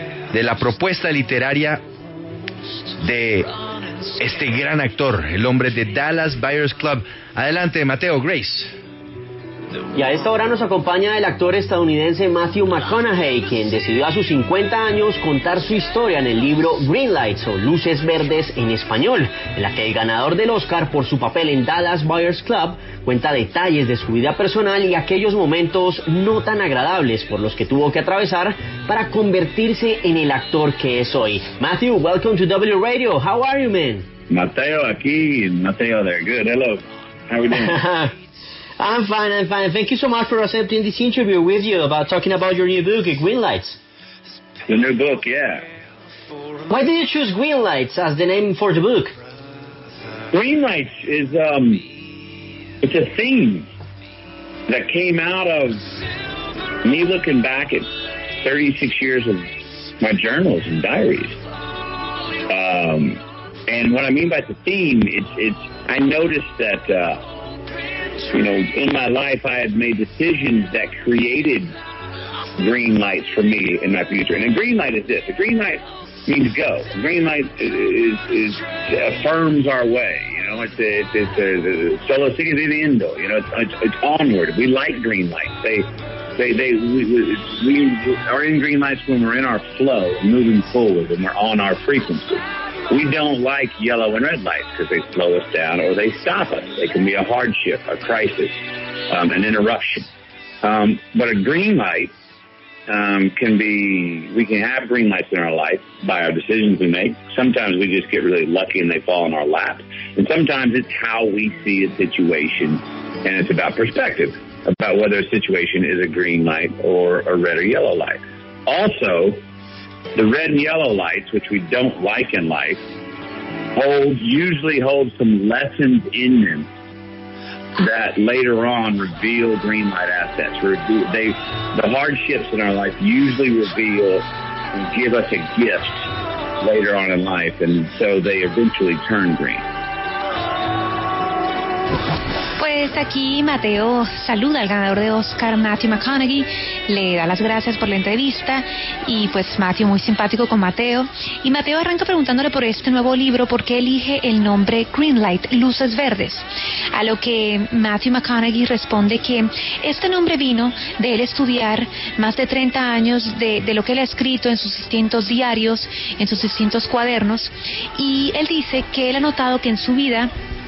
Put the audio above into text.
de la propuesta literaria de este gran actor, el hombre de Dallas Buyers Club. Adelante, Mateo, Grace. Y a esta hora nos acompaña el actor estadounidense Matthew McConaughey, quien decidió a sus 50 años contar su historia en el libro Green Lights o Luces Verdes en español, en la que el ganador del Oscar por su papel en Dallas Buyers Club cuenta detalles de su vida personal y aquellos momentos no tan agradables por los que tuvo que atravesar para convertirse en el actor que es hoy. Matthew, welcome to W Radio. How are you, man? Mateo aquí, Mateo there. Good. Hello. How are we doing? I'm fine, I'm fine. Thank you so much for accepting this interview with you about talking about your new book, Green Lights. The new book, yeah. Why did you choose Green Lights as the name for the book? Green Lights is um, it's a theme that came out of me looking back at 36 years of my journals and diaries. Um, and what I mean by the theme, it's it's I noticed that. Uh, you know, in my life, I had made decisions that created green lights for me in my future. And a green light is this: a green light means go. A green light is, is, is affirms our way. You know, it's a, it's, it's a, solo sigue viviendo. You know, it's, it's, it's onward. We like green lights. They they they we, we are in green lights when we're in our flow, moving forward, and we're on our frequency. We don't like yellow and red lights because they slow us down or they stop us. They can be a hardship, a crisis, um, an interruption. Um, but a green light um, can be, we can have green lights in our life by our decisions we make. Sometimes we just get really lucky and they fall in our lap. And sometimes it's how we see a situation and it's about perspective, about whether a situation is a green light or a red or yellow light. Also, the red and yellow lights, which we don't like in life, hold usually hold some lessons in them that later on reveal green light assets. They, the hardships in our life usually reveal and give us a gift later on in life, and so they eventually turn green. Pues aquí Mateo saluda al ganador de Oscar, Matthew McConaughey, le da las gracias por la entrevista y pues Matthew muy simpático con Mateo. Y Mateo arranca preguntándole por este nuevo libro, por qué elige el nombre Greenlight, Luces Verdes. A lo que Matthew McConaughey responde que este nombre vino de él estudiar más de 30 años de, de lo que él ha escrito en sus distintos diarios, en sus distintos cuadernos. Y él dice que él ha notado que en su vida